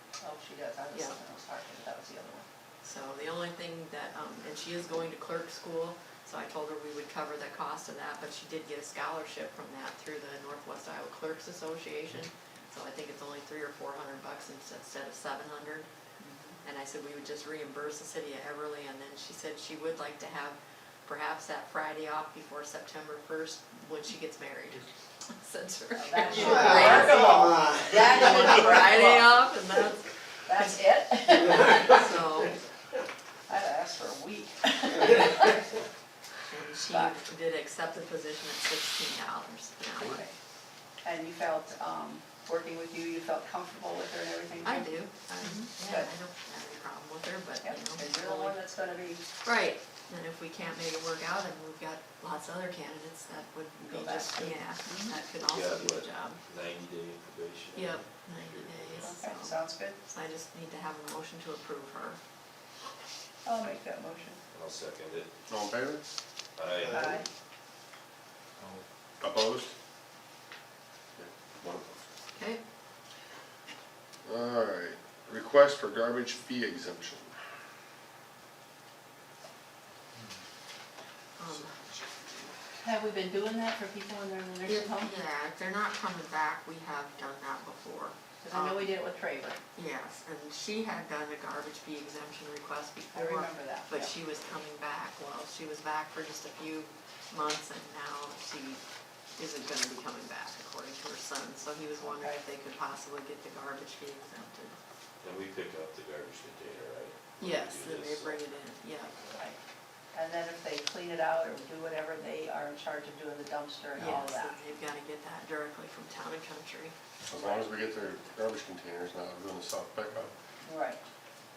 Oh, she does, I was, Yeah. I was talking, that was the other one. So the only thing that, um, and she is going to clerk school, so I told her we would cover the cost of that, but she did get a scholarship from that through the Northwest Iowa Clerks Association. So I think it's only three or four hundred bucks instead instead of seven hundred. And I said we would just reimburse the city of Everly, and then she said she would like to have perhaps that Friday off before September first, when she gets married. Since her. Well, that's she's Wow, like, That is Friday right. off, and that's, That's it? so. I'd ask for a week. And she Back. did accept the position at sixteen dollars an hour. Okay. And you felt, um, working with you, you felt comfortable with her and everything? I too? do, I, yeah, I don't have any problem with her, but, Mm-hmm. Yep, and you you're the know. one only- that's gonna be, Right, and if we can't make it work out, and we've got lots of other candidates, that would Go be back just, to- yeah, Mhm. that could Yeah, also be a but- job. Ninety day probation. Yep, ninety days, okay, so, sounds good. I just need to have a motion to approve her. I'll make that motion. I'll second it. All in favor? I, Aye. Opposed? One. Okay, Alright, request for garbage fee exemption. um, Have we been doing that for people in their nursing home? yeah, if they're not coming back, we have done that before. Cause I know we did it with Traver, Yes, and she had done a garbage fee exemption request I before. remember that. Uh-huh. But yeah. she was coming back, well, she was back for just a few months and now she isn't gonna be coming back according to her son. So he was wondering if they could possibly get the garbage fee exempted. and we pick up the garbage container, right? Yes, Do then they this. bring it in, yeah. Right. And then if they clean it out or do whatever, they are in charge of doing the dumpster and all Yes, of and that. they've gotta get that directly from town and country. As long as we get their garbage containers, not doing the soft pickup. Right.